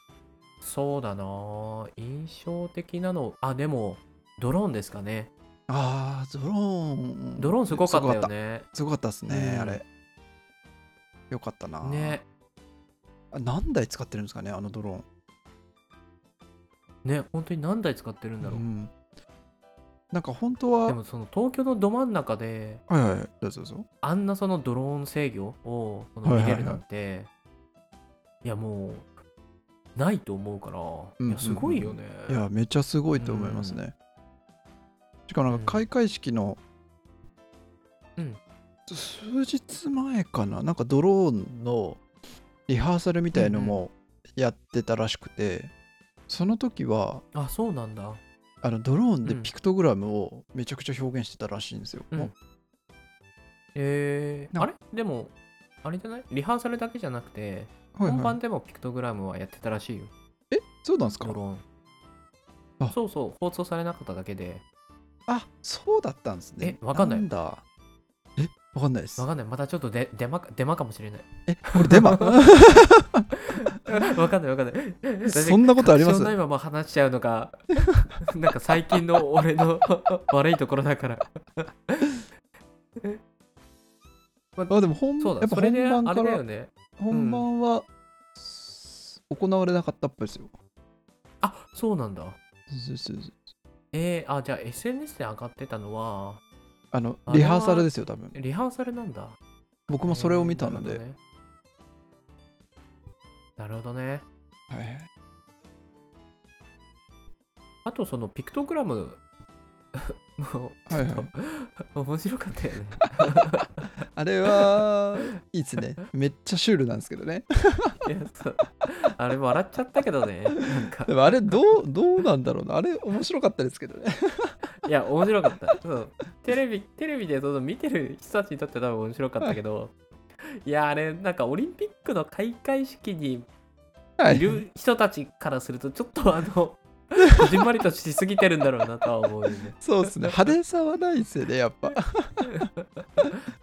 そうだなあ印象的なのあでもドローンですかねあー、ドローン。ドローンすごかったよすごかっねたすごかったですね、うんあれ。よかったな。ねあ何台使ってるんですかね、あのドローン。ね本当に何台使ってるんだろう、ん、なんか本当では。もその東京のど真ん中ではいはいはい、どうぞどうぞ。あんなそのドローン制御をそのはい見れはいはいるなんて、いやもうないと思うから、うんいやすごいよね、いや、めっちゃすごいと思いますね。しかもなんか開会式の、うん数日前かな、なんかドローンのリハーサルみたいのもやってたらしくて、その時はあそうなんだあのドローンでうんピクトグラムをめちゃくちゃ表現してたらしいんですよ。うんもうえー、なあれでもあれじゃないリハーサルだけじゃなくて、はいはい本番でもピクトグラムはやってたらしいよえそうなんですかドローンあそうそう放送されなかっただけであそうだったんですね。えわかんないなんだえわかんないですわ。かんないまたちょっとでデマかデマかもし れないえこれデマわかんないわかんない大体 そんなことあります確証ないまま話しちゃうのが なんか最近の俺の 悪いところだからあでも本そうやだっぱそれであれ本番だから、よね本番はす行われなかったっぽいですよ。あそうなんだそうそうそうえー、あじゃあ SNS で上がってたのはあのあれはリハーサルですよ多分。リハーサルなんだ僕もそれを見たので。えーなるほどねなるほどねはいあとそのピクトグラム もう、はいはいちょっと面白かったよね。あれはいいっす ね。めっちゃシュールなんですけどね。いやそうあれ笑っちゃったけどね。なんかでもあれどうどうなんだろうな。あれ面白かったですけどね。いや面白かった。そうテレビテレビでその見てる人たちにとっては多分面白かったけど、いやあれなんかオリンピックの開会式にはいる人たちからするとちょっとあのこじんまりとしすぎてるんだろうなとは思うよね。そうですね。派手さはないですよねやっぱ。